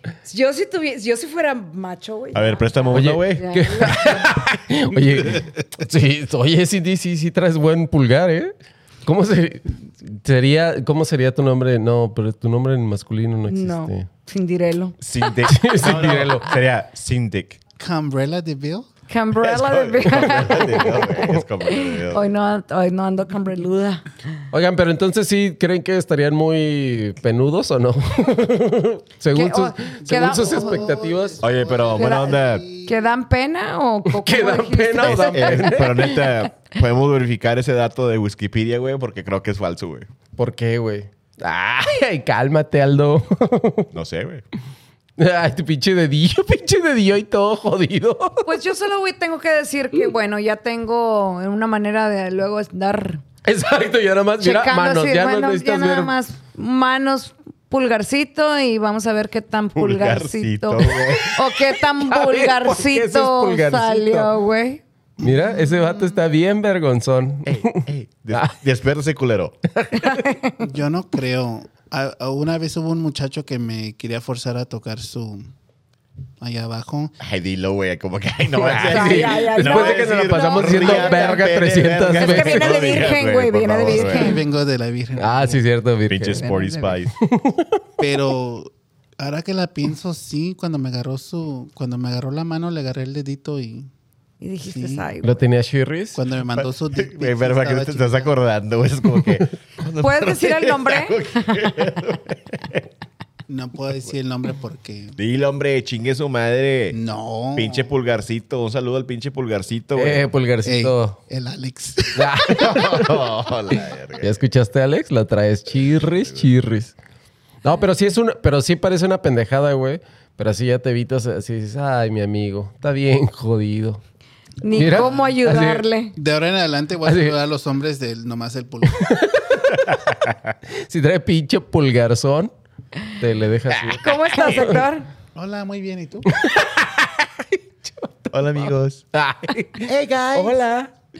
Yo si tuviese, yo si fuera macho, güey. A ver, préstame Oye, uno, güey. Ya, ¿qué? ya. Oye, sí, oye, sí, sí, sí, traes buen pulgar, ¿eh? ¿Cómo se- sería, cómo sería tu nombre? No, pero tu nombre en masculino no No, existe. Cindirelo. Sindic. Cindirelo. Sería Sindic. Cambrella de Bill. Cambrella de Es como- Hoy no, hoy no ando cambreluda. Oigan, pero entonces sí, ¿creen que estarían muy penudos o no? según Que- oh. o- sus, según queda- sus expectativas. Oye, pero buena onda. ¿Que dan pena o o cómo ¿Que dan dijiste? pena o dan Eh, pero neta, podemos verificar ese dato de Wikipedia, güey, porque creo que es falso, güey. ¿Por qué, güey? Ay, cálmate, Aldo. No sé, güey. Ay, tu pinche dedillo, pinche dedillo y todo jodido. Pues yo solo güey, tengo que decir Mm. que, bueno, ya tengo una manera de luego andar Exacto, ya nada más, mira, checando manos, así, ya no manos, necesitas nada ver. más manos, pulgarcito y vamos a ver qué tan pulgarcito, Pulgarcito, güey. o qué tan A ver, ¿por qué eso es vulgarcito pulgarcito? salió, güey. Mira, ese vato está bien vergonzón. Des- Despiértese, culero. Yo no creo. A- a una vez hubo un muchacho que me quería forzar a tocar su. Allá abajo. Ay, dilo, güey. Como que, ay, no. Ay, vas a sí. decir- Ay, ay, no no. vas a Después de que decir nos la pasamos diciendo riata, verga pene, 300 verga, veces. Es que viene de No digas, virgen, güey, por viene de favor, virgen. güey. Vengo de la Virgen. Ah, sí, cierto, Virgen. Pinche Sporty Spice. Pero ahora que la pienso, sí, cuando me agarró su. Cuando me agarró la mano, le agarré el dedito y. Y dijiste, Sí. ay, güey. ¿Lo tenía Shirris? Cuando me mandó su. dick pic, Güey, pero ¿para qué estaba no te estás chiquita. acordando, güey? Es como que. ¿Puedes decir el nombre? No puedo decir el nombre porque. Dilo, hombre, chingue su madre. No. Pinche pulgarcito. Un saludo al pinche pulgarcito, güey. Eh, Ey, pulgarcito. el Alex. Ah, No, la verga. ¿Ya escuchaste, Alex? La traes chirris, chirris. No, pero sí es una, pero sí parece una pendejada, güey. Pero así ya te evitas, así dices, ay, mi amigo, está bien jodido. Ni Mira, cómo así- ayudarle. De ahora en adelante voy a Así. saludar a los hombres del nomás el pulgar. Si trae pinche pulgarzón, te le dejas ir. ¿Cómo estás, doctor? Hola, muy bien, ¿y tú? Hola, amigos. Ay, Hey, guys. hola.